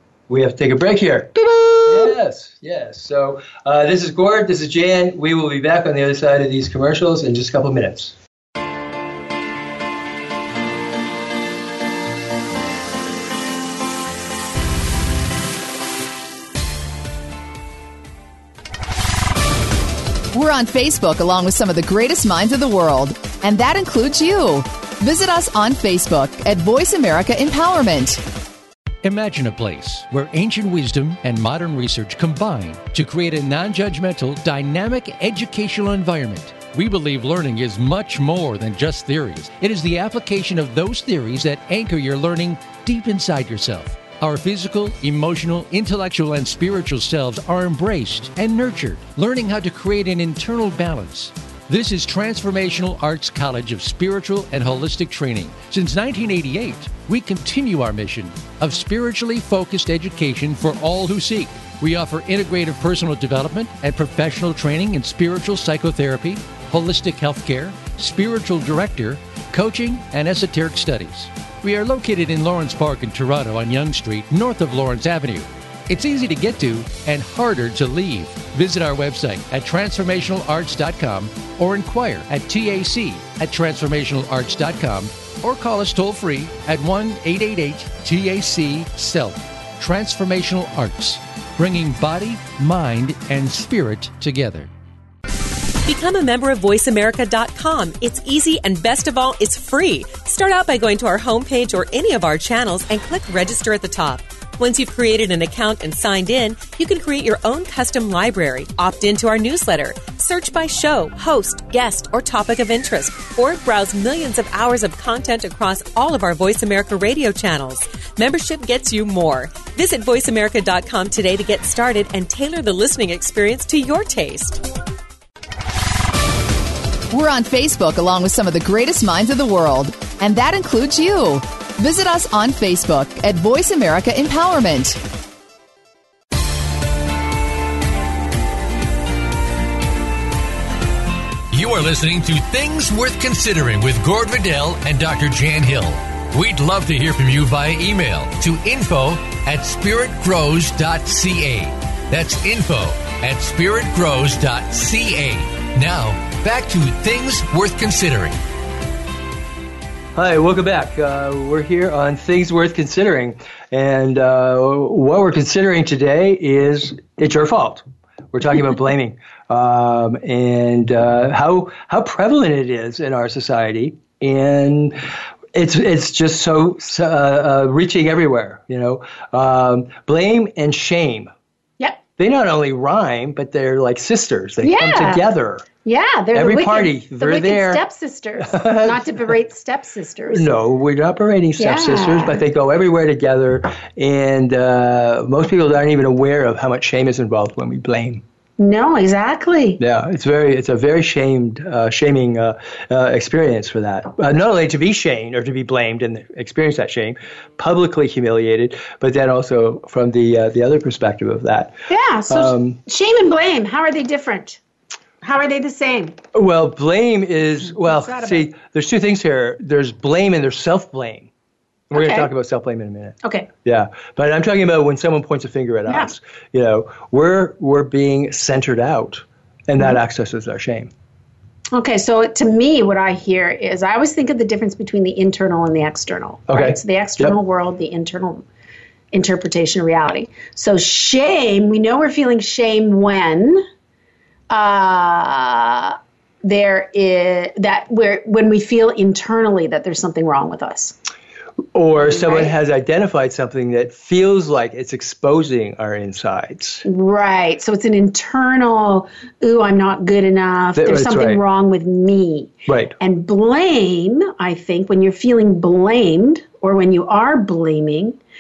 we have to take a break here. Yes, yes. So uh, this is Gord, this is Jan. We will be back on the other side of these commercials in just a couple minutes. We're on Facebook along with some of the greatest minds of the world, and that includes you. Visit us on Facebook at Voice America Empowerment. Imagine a place where ancient wisdom and modern research combine to create a non judgmental, dynamic educational environment. We believe learning is much more than just theories, it is the application of those theories that anchor your learning deep inside yourself. Our physical, emotional, intellectual, and spiritual selves are embraced and nurtured, learning how to create an internal balance. This is Transformational Arts College of Spiritual and Holistic Training. Since 1988, we continue our mission of spiritually focused education for all who seek. We offer integrative personal development and professional training in spiritual psychotherapy, holistic healthcare, spiritual director, coaching, and esoteric studies. We are located in Lawrence Park in Toronto on Young Street, north of Lawrence Avenue. It's easy to get to and harder to leave. Visit our website at transformationalarts.com or inquire at TAC at transformationalarts.com or call us toll free at 1 888 TAC SELF. Transformational Arts, bringing body, mind, and spirit together. Become a member of VoiceAmerica.com. It's easy and best of all, it's free. Start out by going to our homepage or any of our channels and click register at the top. Once you've created an account and signed in, you can create your own custom library, opt into our newsletter, search by show, host, guest, or topic of interest, or browse millions of hours of content across all of our Voice America radio channels. Membership gets you more. Visit VoiceAmerica.com today to get started and tailor the listening experience to your taste. We're on Facebook along with some of the greatest minds of the world, and that includes you. Visit us on Facebook at Voice America Empowerment. You are listening to Things Worth Considering with Gord Vidal and Dr. Jan Hill. We'd love to hear from you via email to info at spiritgrows.ca. That's info at spiritgrows.ca. Now, back to Things Worth Considering. Hi, welcome back. Uh, we're here on Things Worth Considering. And uh, what we're considering today is it's your fault. We're talking about blaming um, and uh, how, how prevalent it is in our society. And it's, it's just so, so, uh, uh, reaching everywhere, you know. Um, blame and shame. Yep. They not only rhyme, but they're like sisters. They come Yeah. together. Yeah, they're Every the wicked, party, the they're wicked there. stepsisters. Not to berate stepsisters. No, we're not parading stepsisters, Yeah. but they go everywhere together. And uh, most people aren't even aware of how much shame is involved when we blame. No, exactly. Yeah, it's very, it's a very shamed, uh, shaming uh, uh, experience for that. Uh, not only to be shamed or to be blamed and experience that shame, publicly humiliated, but then also from the uh, the other perspective of that. Yeah. So Um, shame and blame, how are they different? How are they the same? Well, blame is well. that about? See, there's two things here. There's blame and there's self-blame. We're going Okay. to talk about self-blame in a minute. Okay. Yeah, but I'm talking about when someone points a finger at Yeah. us. You know, we're we're being centered out, and Mm-hmm. that accesses our shame. Okay, so to me, what I hear is I always think of the difference between the internal and the external. Okay. Right? So the external Yep. world, the internal interpretation of reality. So shame, we know we're feeling shame when uh, there is that we're when we feel internally that there's something wrong with us. Or someone Right. has identified something that feels like it's exposing our insides. Right. So it's an internal, ooh, I'm not good enough. That- There's that's something right. wrong with me. Right. And blame, I think, when you're feeling blamed or when you are blaming,